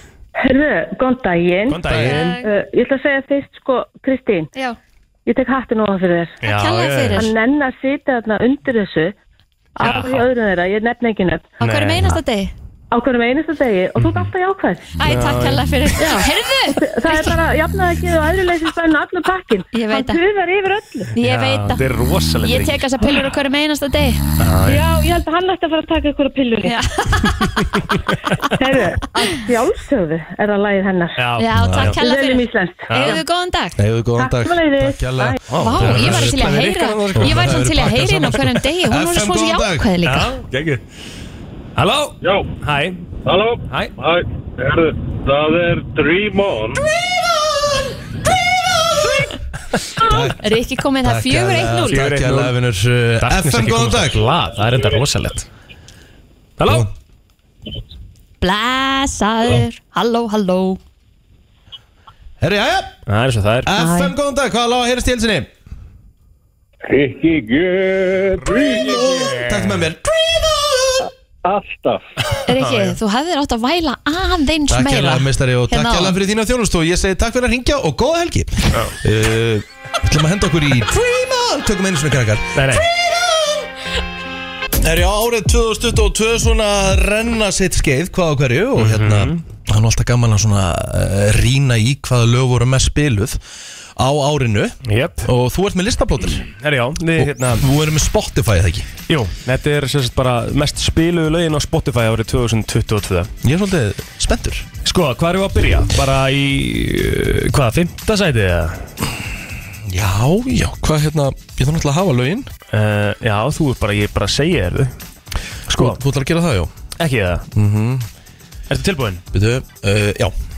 Herðu, góðan daginn Góðan daginn uh, Ég ætla að segja fyrst sko, Kristín Já, Ég tek hattin ofan fyrir þér Já, Eh, kærlega já, fyrir. Að nenn að sitja þarna undir þessu Af því öðrum þeirra, ég nefn ekki nefn á hverjum Nei. einasta degi Á hverjum einasta degi og þú ert alltaf jákvæð Æ, takk hella fyrir Herðu, Það er bara jafnaði ekki og aðriðleysi spennu allur pakkin Ég veit Hann það. tuðar yfir öllu ég veit Þetta að er rosalega Ég tek þessa pillur á hverjum einasta degi Já, ég held að hann ætti að fara að taka ykkur á pillunni Já. Herðu, að sjálfsögðu er það lagið hennar Já, takk hella Við fyrir erum íslenskt Eigðu góðan dag Hefðu góðan dag Takk sömuleiðis. Takk hérlega. Vá, ég var til að heyra Ég var samt til að heyra hérna á hverjum degi Hún var FM, svo góðan dag. jákvæð líka Já, geggjur Halló Já, Hæ halló Hæ Hæ, herðu, það er Dream On Rikki komið það Takk hérlega, Takk 4-1-0 4-1-0. hérlega, vinur Uh, FM, góðan dag Glad, það er enda rosalegt Halló Góðan. Blesaður, halló, halló Herri, jæja Það er eins og það er FM, góðan dag, hvað lág að heyrast í helsinni? Rikki Gjörri Takk með mér Alltaf Rikki, þú hefðir átt að væla aðeins Takk meira hérlega, meistari og takk Hérna. hérlega fyrir þína þjónust og ég segi takk fyrir að ringja og góða helgi Uh, Ætlum að henda okkur í Dream on Tökum einu svona krakkar Nei, nei Herri, árið 2022 svona að renna sitt skeið hvað á hverju og hérna hann er alltaf gaman að svona uh, rýna í hvaða lög voru mest spiluð á árinu Jöp og þú ert með listaplótir Herri já, við hérna og þú erum með Spotify eða ekki Jú, þetta er sem sagt bara mest spiluðu lögin á Spotify árið 2022 Ég er svolítið spenntur Sko, hvað erum við að byrja? Bara í, uh, hvað, fymta sæti eða? Já, já, hvað hérna ég þarf náttúrulega að hafa lögin Uh, já, þú er bara, ég er bara að segja þér þau Sko, Þú ætlar að gera það, já ekki það mm Mhm. -hmm. Ertu tilbúin? Byrju, uh, já